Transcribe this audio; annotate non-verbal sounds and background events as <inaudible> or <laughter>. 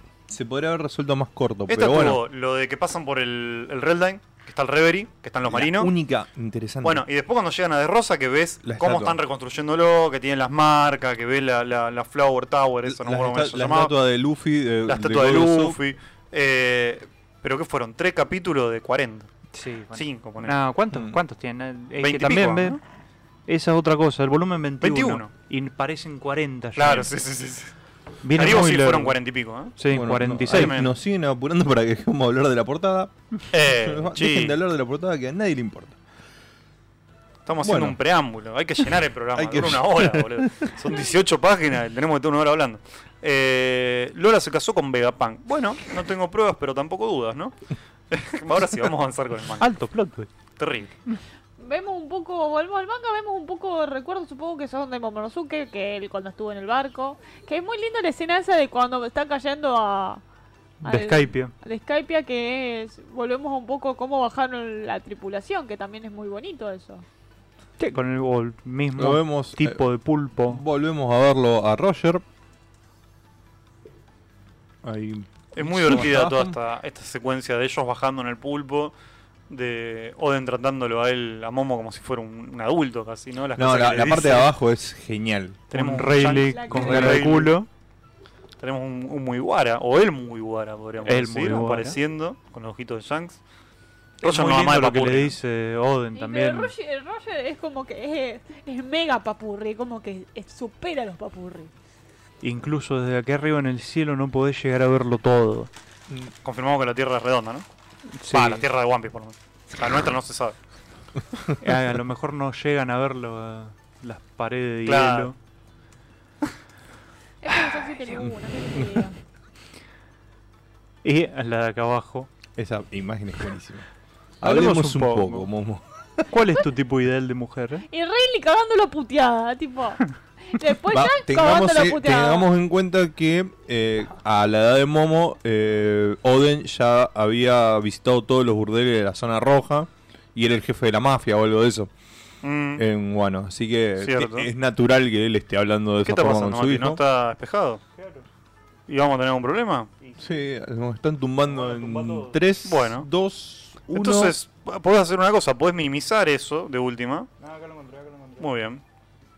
se podría haber resuelto más corto. Esta pero estuvo bueno. lo de que pasan por el, el Red Line, que está el Reverie, que están los La marinos. Única, interesante. Bueno, y después cuando llegan a De Rosa, que ves La cómo estatua. están reconstruyéndolo, que tienen las marcas, que ves la, la- la Flower Tower, eso no me la, acuerdo cómo esta- se la llamaba. estatua de Luffy. De, la estatua de Gordo Soap. Luffy. Eh, Pero que fueron tres capítulos de 40. Sí, bueno. Cinco, ponele. No, ¿cuántos, Mm. ¿cuántos tienen? Es que Veintipico, también, ve- ¿no? Esa es otra cosa, el volumen 21. 21. Y parecen 40 ya. Claro, sí, sí, sí. sí. Viene Digo, muy sí, largo. fueron 40 y pico, ¿eh? Sí, Bueno, no, 46. ahí nos siguen apurando para que dejemos hablar de la portada. Eh, <laughs> Dejen chi, de hablar de la portada que a nadie le importa. estamos haciendo Bueno. un preámbulo. Hay que llenar el programa. <laughs> Hay que- Dura una hora, boludo. Son 18 páginas. y Tenemos que estar una hora hablando. Eh, Lola se casó con Vegapunk. Bueno, no tengo pruebas, pero tampoco dudas, ¿no? <laughs> Ahora sí, vamos a avanzar con el manga. Alto plot, twist. Terrible. Vemos un poco, volvemos al manga, vemos un poco, recuerdo supongo que son de Momonosuke, que él cuando estuvo en el barco. Que es muy linda la escena esa de cuando está cayendo a... De Skype. eh. Al Skypia que es, volvemos a un poco cómo bajaron la tripulación, que también es muy bonito eso. Sí, con el, o el mismo Lo vemos, eh, tipo de pulpo. Volvemos a verlo a Roger. Ahí. Es muy Suban divertida abajo. toda esta, esta secuencia de ellos bajando en el pulpo, de Oden tratándolo a él, a Momo, como si fuera un, un adulto casi, ¿no? Las No, cosas la, que le la parte de dice. abajo es genial. Tenemos un un Rayleigh Shanks. con Un cara de Rayleigh. culo. Tenemos un, un Mugiwara, o el Mugiwara, podríamos El decir, Mugiwara. apareciendo con los ojitos de Shanks. Es Roger muy no ama lindo de lo que le papurri. dice Oden Y también. pero Roger, el Roger es como que es, es mega papurri, como que es- supera a los papurri. Incluso desde aquí arriba en el cielo no podés llegar a verlo todo. Confirmamos que la Tierra es redonda, ¿no? Sí. <laughs> Ah, la Tierra de One Piece, por lo menos. La nuestra no se sabe. Ah, a lo mejor no llegan a ver lo- las paredes de Claro. hielo. Es como son siete lunas, qué sé yo. Y la de acá abajo. <laughs> Esa imagen es buenísima. Hablemos Hablemos un un poco. poco, Momo. ¿Cuál es tu tipo ideal de mujer? eh? Y Riley cagándolo a puteada, tipo. Después Va, Jack tengamos, cagándolo a eh, puteada. tengamos en cuenta que eh, a la edad de Momo, eh, Oden ya había visitado todos los burdeles de la zona roja y era el jefe de la mafia o algo de eso Mm. en Guano. Así que Cierto. es natural que él esté hablando de ¿Qué está esa forma pasando, con su Mati? hijo. ¿No está despejado? ¿Y vamos a tener un problema? Sí, nos están tumbando Nos están tumbando. en 3, Bueno. 2, 1. Entonces, podés hacer una cosa, podés minimizar eso de última. acá lo encontré, acá lo encontré. Muy bien.